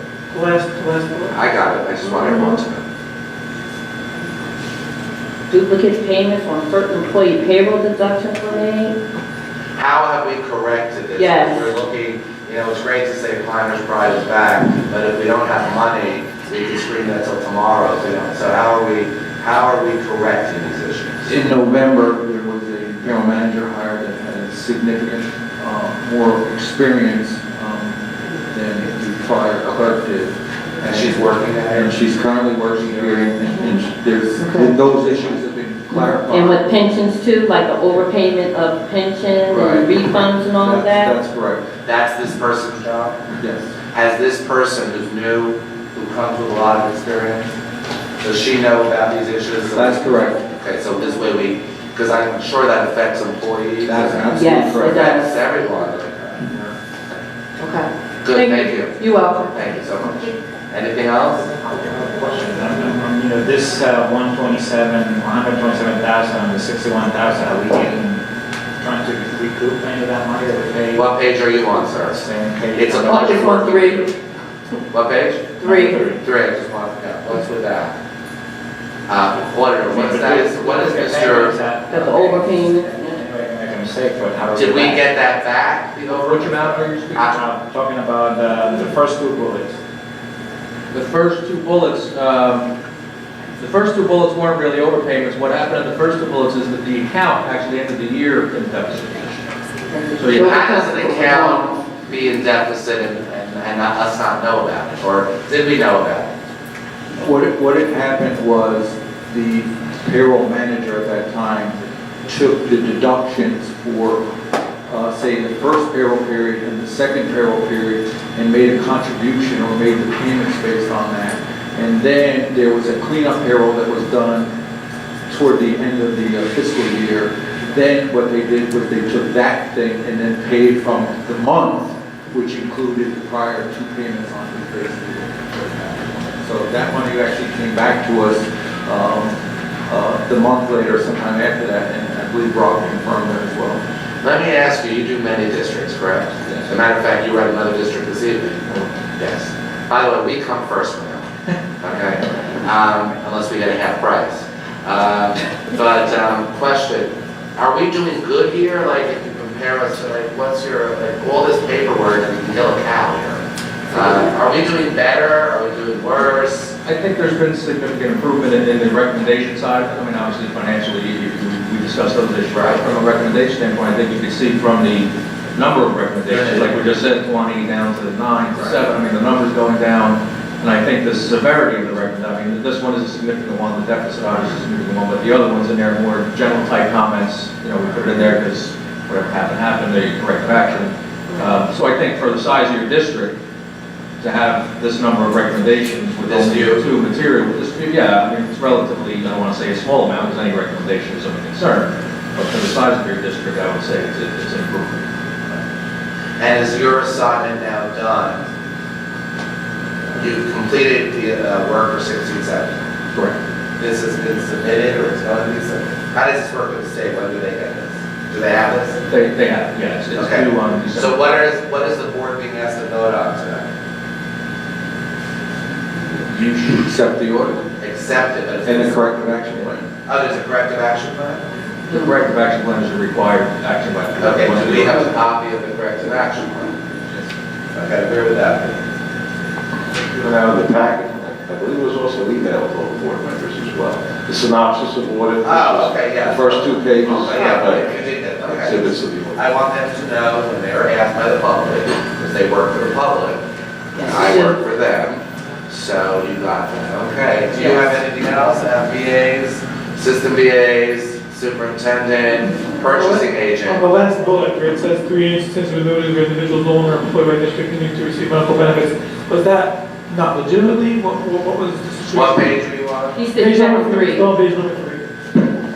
The last, the last one? I got it, I just want everyone to know. Duplicate payments on certain employee payroll deductions were made. How have we corrected this? Yes. We're looking, you know, it's great to say Finders Pride is back, but if we don't have money, we can screen that till tomorrow, you know? So how are we, how are we correcting these issues? In November, there was a general manager hired that had significant, uh, more experience um, than the prior clerk did. And she's working And at it? she's currently working here, and and there's, those issues have been clarified. And with pensions too, like the overpayment of pension Right. and refunds and all of that. That's that's correct, That's this person's job? yes. Has this person who's new, who comes with a lot of experience, does she know about these issues? That's correct, Okay, so this way we, because I'm sure that affects employees. that's absolutely Yes, it correct. Affects everyone. Okay. Good, thank you. You're welcome. Thank you so much. Anything else? Question, um, you know, this uh, 127, 127,000, and the 61,000, are we getting, trying to recoup any of that money that we paid? What page are you on, sir? Same page. It's a Oh, just one, three, What page? three. Three, I just want to know, what's with that? Uh, auditor, what's that, is- what is Mr., Got the overpayment. Make a mistake, but how? did we get that back? The over- Which amount are you speaking? Ah. I'm talking about uh, the first two bullets. The first two bullets, um, the first two bullets weren't really overpayments. What happened in the first two bullets is that the account actually ended the year in deficit. So you Sure, How does because an of the loan. account be in deficit and, and and not- us not know about it, or did we know about it? What, it- what had happened was the payroll manager at that time took the deductions for, uh, say, the first payroll period and the second payroll period and made a contribution or made the payments based on that. And then there was a cleanup payroll that was done toward the end of the uh, fiscal year. Then what they did was they took that thing and then paid from the month, which included the prior two payments on the fiscal year. So that money actually came back to us um, uh, the month later, sometime after that, and I believe Rob confirmed that as well. Let me ask you, you do many districts, correct? As a matter of fact, you were at another district this evening. Yes. By the way, we come first now, okay? Um, Unless we get a half price. Um, But um, question, are we doing good here? Like, if you compare us to, like, what's your, like, all this paperwork and you can kill a cow here. Uh, Are we doing better? Are we doing worse? I think there's been significant improvement in, in the recommendation side. I mean, obviously financially, you, you- we discussed those issues, right? From a recommendation standpoint, I think you can see from the number of recommendations, like we just said, twenty down to nine to seven. I mean, the number's going down. And I think the severity of the recommend, I mean, this one is a significant one, the deficit obviously is a significant one, but the other ones in there are more general type comments. You know, we put it in there because whatever happened, happened, they corrective action. Um, so I think for the size of your district, to have this number of recommendations with This only few. two material, this, few, yeah, I mean, it's relatively, I don't want to say a small amount, because any recommendation is of concern, but for the size of your district, I would say it's, it's an improvement. And is your assignment now done? You've completed the uh, work for 1670. Correct. this has been submitted or it's going to be submitted? How does this work with the state? When do they get this? Do they have this? They, they have, yes, it's Okay. due on December. So what is, what is the board being asked to vote on tonight? You should accept the order Accept it, but and the it's, corrective action plan. oh, there's a corrective action plan? The corrective action plan is a required action by. the- Okay, do we have a copy of the corrective action plan? Okay, agree with that. Given out of the packet, I believe it was also emailed to all the board members as well. The synopsis of what it is. Oh, okay, yeah. The first two pages. Oh, yeah, but you did that, uh, okay. Exhibits of the order. I want them to know when they are asked by the public, because they work for the public, and I work for them, so you got that, okay. Do you have anything else, Uh, VAs, system VAs, superintendent, purchasing On agent? the last bullet, where it says three instances were noted where individuals no longer employed by district continuing to receive medical benefits, was that not legitimately? What, what what was the situation? What page are you on? He's the Page number number three, three. it's on page number three.